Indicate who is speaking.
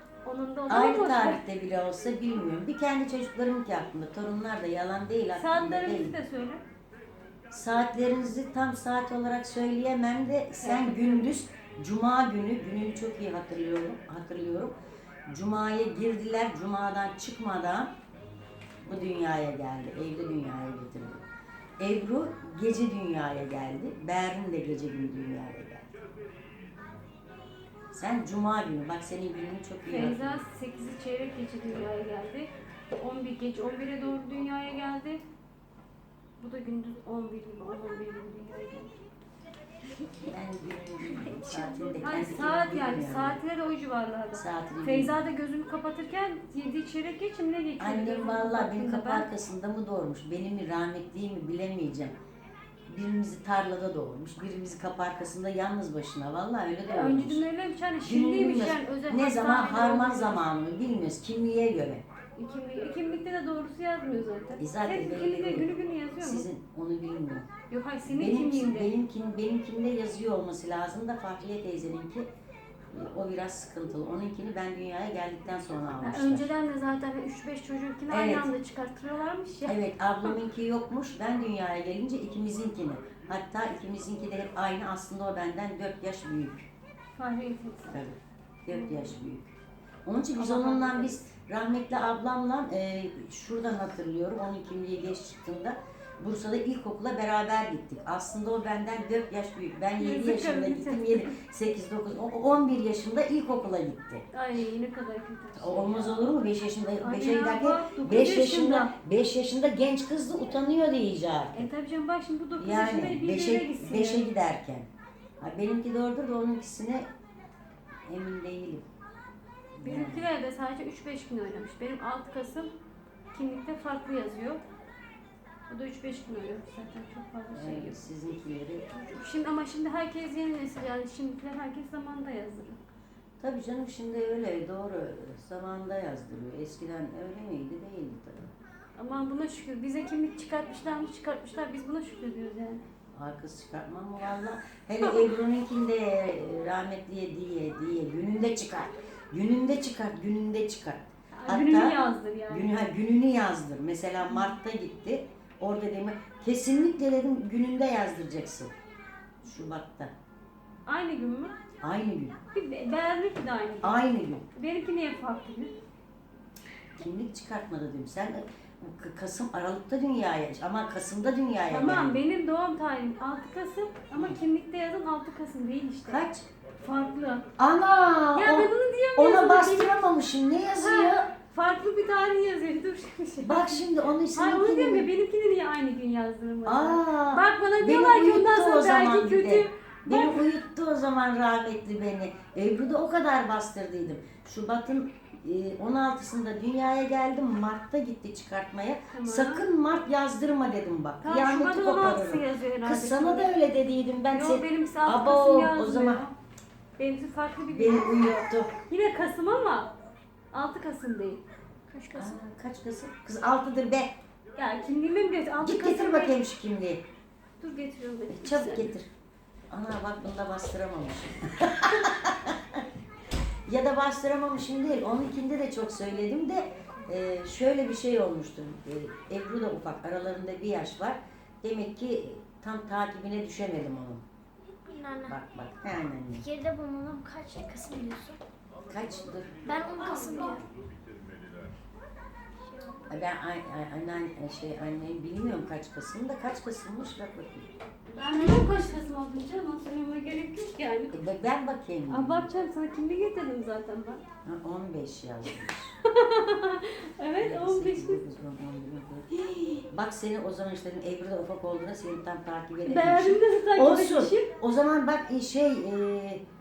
Speaker 1: Onun da
Speaker 2: aynı tarihte bile olsa bilmiyorum. Bir kendi çocuklarımınki aklımda. Torunlar da yalan değil aklımda
Speaker 1: Saatlerimizi
Speaker 2: değil.
Speaker 1: de söyle.
Speaker 2: Saatlerinizi tam saat olarak söyleyemem de sen
Speaker 1: Evet.
Speaker 2: gündüz Cuma günü gününü çok iyi hatırlıyorum. Hatırlıyorum. Cuma'ya girdiler. Cuma'dan çıkmadan bu dünyaya geldi. Evli dünyaya getirdi. Ebru gece dünyaya geldi. Berin de gece günü dünyaya geldi. Sen Cuma günü, bak senin gününü çok iyi
Speaker 1: Feyza
Speaker 2: hatırlıyorum.
Speaker 1: 8'i çeyrek geçe dünyaya geldi. 11 geç 11'e doğru dünyaya geldi. Bu da gündüz 11 gibi 11 gibi dünyaya geldi.
Speaker 2: Ben günün
Speaker 1: Hayır saat yani
Speaker 2: bilmiyorum.
Speaker 1: saatleri o civarlarda.
Speaker 2: Saatini
Speaker 1: Feyza da gözünü kapatırken 7 çeyrek geçe mi ne geçiyor?
Speaker 2: Annem vallahi beni
Speaker 1: kapattığında
Speaker 2: kapı
Speaker 1: ben-
Speaker 2: arkasında mı doğurmuş, beni mi rahmetli mi bilemeyeceğim. Birimizi tarlada doğurmuş, birimizi kapı arkasında yalnız başına. Vallahi öyle
Speaker 1: E,
Speaker 2: doğurmuş.
Speaker 1: Önceden öyleymiş
Speaker 2: Gününü
Speaker 1: şimdiymiş
Speaker 2: bilmiyoruz.
Speaker 1: yani özel
Speaker 2: Ne zaman
Speaker 1: hastanede
Speaker 2: harman
Speaker 1: olduğu-
Speaker 2: zamanı bilmiyoruz, kimliğe göre.
Speaker 1: Kimlik, kimlikte de doğrusu yazmıyor zaten.
Speaker 2: E zaten
Speaker 1: Senin
Speaker 2: belli
Speaker 1: kimlikte
Speaker 2: değil.
Speaker 1: günü günü yazıyor mu?
Speaker 2: Sizin onu bilmiyorum.
Speaker 1: Yok hayır senin
Speaker 2: Benim,
Speaker 1: kimliğinde.
Speaker 2: benimkin, benimkinde yazıyor olması lazım da Fahriye teyzeninki o biraz sıkıntılı. Onunkini ben dünyaya geldikten sonra
Speaker 1: Ha,
Speaker 2: almışlar.
Speaker 1: önceden de zaten 3-5 çocuğunkini
Speaker 2: Evet.
Speaker 1: aynı anda çıkarttırıyorlarmış ya.
Speaker 2: Evet ablamınki yokmuş. Ben dünyaya gelince ikimizinkini. Hatta ikimizinki de hep aynı. Aslında o benden 4 yaş büyük.
Speaker 1: Fahriye teyze.
Speaker 2: Tabii. 4 yaş büyük. Onun için biz
Speaker 1: Allah
Speaker 2: onunla
Speaker 1: rahmet
Speaker 2: biz rahmetli ablamla e, şuradan hatırlıyorum. Onun kimliği geç çıktığında Bursa'da ilkokula beraber gittik. Aslında o benden 4 yaş büyük. Ben 7
Speaker 1: Yazık
Speaker 2: yaşında gittim.
Speaker 1: bir
Speaker 2: 7, 8, 9, 11 yaşında ilkokula gitti.
Speaker 1: Ay ne kadar kötü.
Speaker 2: Olmaz olur mu? 5 yaşında,
Speaker 1: Ay
Speaker 2: 5'e
Speaker 1: ya,
Speaker 2: giderken
Speaker 1: bak, dokuz
Speaker 2: 5 yaşında,
Speaker 1: yaşında.
Speaker 2: 5 yaşında genç kızdı utanıyor iyice artık.
Speaker 1: E tabii canım bak şimdi bu 9 yaşında
Speaker 2: Yani
Speaker 1: bir
Speaker 2: 5'e
Speaker 1: yere gitsin.
Speaker 2: 5'e
Speaker 1: yani.
Speaker 2: giderken. Ha, benimki doğrudur da onunkisine emin değilim. Yani.
Speaker 1: Bizimkiler de sadece 3-5 gün oynamış. Benim 6 Kasım kimlikte farklı yazıyor. O da 3-5 gün oynamış zaten çok fazla şey yok.
Speaker 2: Sizinkileri.
Speaker 1: Şimdi ama şimdi herkes yeni nesil yani şimdikiler herkes zamanda yazdırıyor.
Speaker 2: Tabii canım şimdi öyle doğru. Zamanında yazdırıyor. Eskiden öyle miydi? Değildi tabii.
Speaker 1: Aman buna şükür. Bize kimlik çıkartmışlar mı çıkartmışlar. Biz buna şükrediyoruz yani.
Speaker 2: Arkası çıkartmam mı valla? Hele Ebru'nunkinde e, rahmetliye diye diye gününde çıkart. Gününde çıkart, gününde çıkart. Hatta
Speaker 1: Gününü yazdır yani.
Speaker 2: Günü, ha, gününü yazdır. Mesela Mart'ta gitti. Orada dedim kesinlikle dedim gününde yazdıracaksın. Şubat'ta.
Speaker 1: Aynı gün mü?
Speaker 2: Aynı gün.
Speaker 1: Bir be- Benimki de aynı gün.
Speaker 2: Aynı gün.
Speaker 1: Benimki niye farklı gün?
Speaker 2: Kimlik çıkartmadı dedim. Sen K- Kasım Aralık'ta dünyaya ama Kasım'da dünyaya
Speaker 1: Tamam
Speaker 2: geldin.
Speaker 1: benim doğum tarihim 6 Kasım ama kimlikte yazan 6 Kasım değil işte.
Speaker 2: Kaç?
Speaker 1: Farklı.
Speaker 2: Ana!
Speaker 1: Ya
Speaker 2: o-
Speaker 1: ben onu diyemiyorum.
Speaker 2: ona bastıramamışım. Ne yazıyor?
Speaker 1: Ha, farklı bir tarih yazıyor. Dur şimdi.
Speaker 2: Bak şimdi onu
Speaker 1: Hayır
Speaker 2: seninkini-
Speaker 1: onu diyorum ya benimkini niye aynı gün yazdırmadın?
Speaker 2: Aa,
Speaker 1: Bak bana diyorlar ki ondan sonra belki
Speaker 2: de.
Speaker 1: kötü.
Speaker 2: Beni
Speaker 1: Bak
Speaker 2: uyuttu o zaman rahmetli beni. Ebru'da o kadar bastırdıydım. Şubat'ın e, 16'sında dünyaya geldim. Mart'ta gitti çıkartmaya.
Speaker 1: Tamam.
Speaker 2: Sakın Mart yazdırma dedim bak.
Speaker 1: tamam
Speaker 2: Kıyameti
Speaker 1: Şubat'ın 16'sı
Speaker 2: koparırım.
Speaker 1: yazıyor herhalde.
Speaker 2: Kız sana da öyle dediydim. Ben
Speaker 1: Yok
Speaker 2: sen,
Speaker 1: benimkisi 6
Speaker 2: Abo, o zaman-
Speaker 1: Benimkisi farklı bir gün.
Speaker 2: beni uyuttu.
Speaker 1: Yine Kasım ama 6 Kasım değil.
Speaker 3: Kaç
Speaker 2: Aa,
Speaker 3: Kasım?
Speaker 2: kaç Kasım? Kız 6'dır be.
Speaker 1: Ya kimliğime mi getir? 6
Speaker 2: Git
Speaker 1: Kasım
Speaker 2: getir
Speaker 1: değil.
Speaker 2: bakayım şu kimliği.
Speaker 1: Dur getiriyorum ben.
Speaker 2: Çabuk getir. Ana bak bunda bastıramamışım. ya da bastıramamışım değil. Onunkinde de çok söyledim de e, şöyle bir şey olmuştu. E, Ebru da ufak. Aralarında bir yaş var. Demek ki tam takibine düşemedim onun. Bak bak. He anne.
Speaker 3: Bir kere de bulmam kaç Kasım diyorsun?
Speaker 2: Kaçtır?
Speaker 3: Ben 10 Kasım diyorum.
Speaker 2: Ben annen şey annem bilmiyorum kaç Kasım da kaç Kasımmış bak bakayım.
Speaker 1: Ben biliyorum kaç Kasım olduğunu canım. Söylememe gerek yok yani.
Speaker 2: E, Ben bakayım.
Speaker 1: Aa, bakacağım sana kimliği getirdim zaten ben.
Speaker 2: Ha, 15 yazmış.
Speaker 1: Evet 15 gün.
Speaker 2: Bak seni o zaman işte dedim, Ebru da ufak olduğunda seni tam takip edememişim.
Speaker 1: Beğendim de takip
Speaker 2: Olsun. O zaman bak e, şey e,